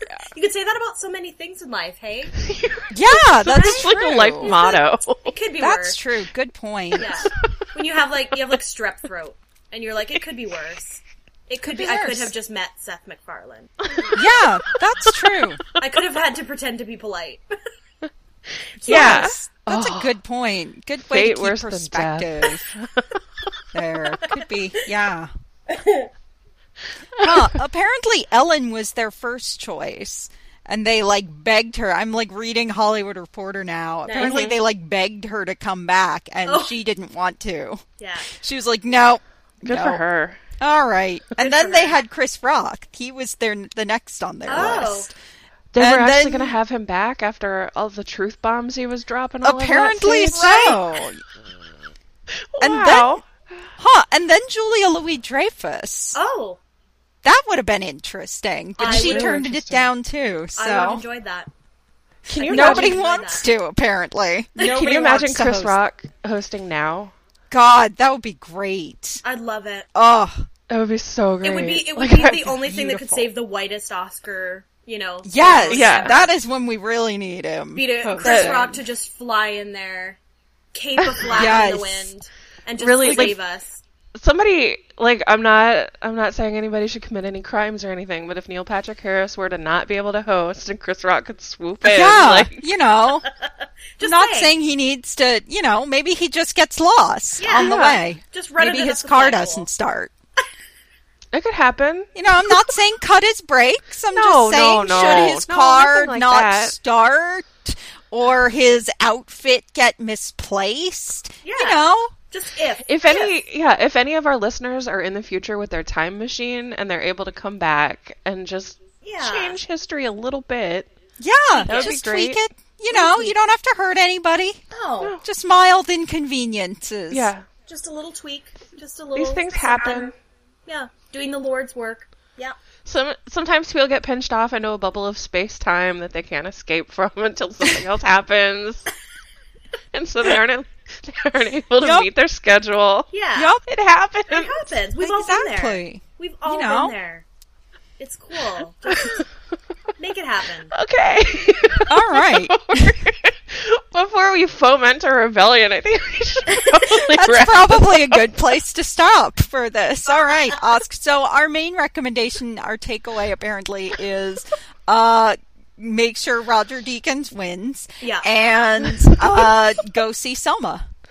You could say that about so many things in life. Hey, Yeah, that's It's like true. a life motto. it could be That's worse. true. Good point. Yeah. When you have like you have like strep throat, and you're like it could be worse. It could be. I could worse. have just met Seth MacFarlane. Yeah, that's true. I could have had to pretend to be polite. yeah. Yes, that's a good point. Good Fate way to keep worse than death. perspective. there could be, yeah. Huh, apparently, Ellen was their first choice, and they like begged her. I'm like reading Hollywood Reporter now. Apparently, they like begged her to come back, and Oh. she didn't want to. Yeah. She was like, "No, Good no. for her. All right, and Good then for they her. had Chris Rock. He was their the next on their Oh. list. They And were actually then- going to have him back after all the truth bombs he was dropping. All Apparently of so. that. And wow. then, huh? And then Julia Louis Dreyfus. Oh, That would have been interesting, but I she would've- turned it down too. I would have So enjoyed that. Can you nobody imagine- enjoyed wants that. to apparently. Can Nobody you imagine wants to Chris host. Rock hosting now? God, that would be great. I'd love it. Oh, That would be so great. It would be. It would Like, I'd be the only thing that could beautiful. save the whitest Oscar. You know. yes, Yeah. That is when we really need him. be to Oh, Chris that- Rock to just fly in there, cape a flag in Yes. the wind, and just Really, save like- us. somebody like I'm not I'm not saying anybody should commit any crimes or anything, but if Neil Patrick Harris were to not be able to host and Chris Rock could swoop in, Yeah, like you know, Just not saying. saying he needs to. You know, maybe he just gets lost Yeah. on the way. Just run maybe it up his the car flagpole. doesn't start. it could happen. You know, I'm not saying cut his brakes. I'm No, just saying no, no. should his No, car nothing like not that. start or his outfit get misplaced? You Yeah. know? Just if If any yeah, if any of our listeners are in the future with their time machine and they're able to come back and just Yeah. change history a little bit. Yeah, would be just tweak great. it. You know, you don't have to hurt anybody. no, Just mild inconveniences. Yeah. Just a little tweak. Just a little. These things happen. Yeah, doing the Lord's work. Yeah. Some sometimes people get pinched off into a bubble of space time that they can't escape from until something else happens, and so they aren't they aren't able to Yup. meet their schedule. Yeah. Yup. It happens. It happens. We've all been there. exactly. We've all know. been there. It's cool. Just make it happen. Okay. All right. Before we foment a rebellion, I think we should probably That's wrap probably a good place to stop for this. All right, Osk. So our main recommendation, our takeaway apparently is uh make sure Roger Deakins wins. Yeah. And uh go see Selma.